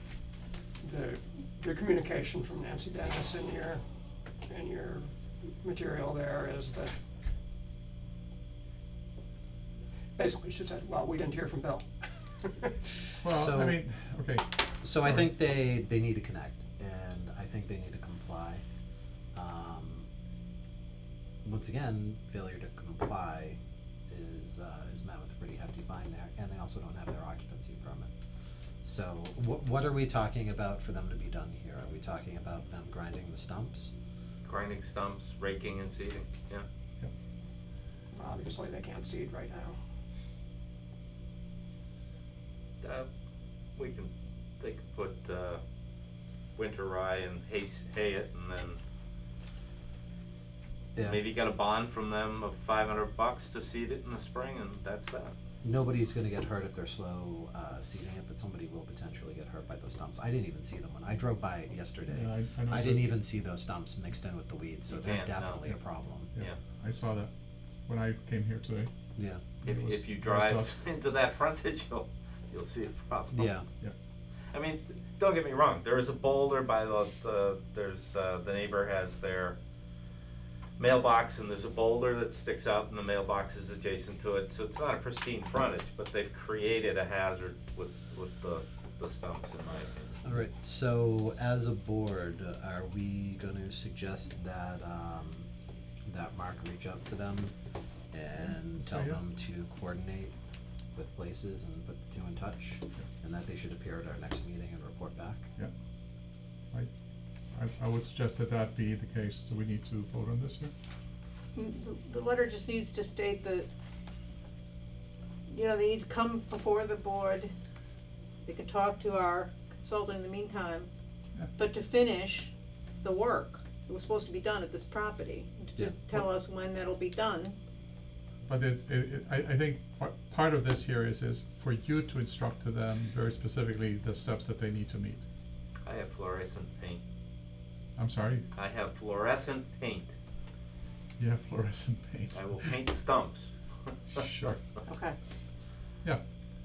the, the communication from Nancy Dennis in your, in your material there is that basically she said, well, we didn't hear from Bill. Well, I So- mean, okay. So I sorry. think they, they need to connect, and I think they need to comply. Um, once again, failure to comply is, uh, is met with a pretty hefty fine there, and they also don't have their occupancy permit. So what, what are we talking about for them to be done here? Are we talking about them grinding the stumps? Grinding stumps, raking and seeding, yeah. Obviously, they can't see it right now. Uh, we can, they could put, uh, winter rye and hay, s- hay it and then Yeah. maybe get a bond from them of five hundred bucks to seed it in the spring and that's that. Nobody's gonna get hurt if they're slow, uh, seeding it, but somebody will potentially get hurt by those stumps. I didn't even see them when I drove by it yesterday. Yeah, I- I I noticed didn't it. even see those stumps mixed in with the weeds, so You they're can't, no. definitely a problem. Yeah. I saw that when I came here today. Yeah, If, It was- if you it was drive dusk. into that frontage, you'll, you'll see a problem. yeah, Yeah, I mean, don't get me wrong. There is a boulder by the, the there's uh, the neighbor has their mailbox, and there's a boulder that sticks out, and the mailbox is adjacent to it. So it's not a pristine frontage, but they've created a hazard with with the the stumps, in my opinion. alright, so as a board, are we gonna suggest that, um, that Mark reach out to them? And so tell yeah. them to coordinate with places and put the two in touch? And that they should appear at our next meeting and report back? yeah. I, I, I would suggest that that be the case. Do we need to vote on this here? Mm, The, the letter just needs to state that, you know, they need to come before the board, they can talk to our consultant in the meantime, Yeah. but to finish the work, it was supposed to be done at this property, to just Yeah. tell us when that'll be done. But it's, it, it, I, I think part, part of this here is, is for you to instruct to them very specifically the steps that they need to meet. I have fluorescent paint. I'm sorry, I have fluorescent paint. you have fluorescent paint. I will paint stumps. Sure. Okay. Yeah.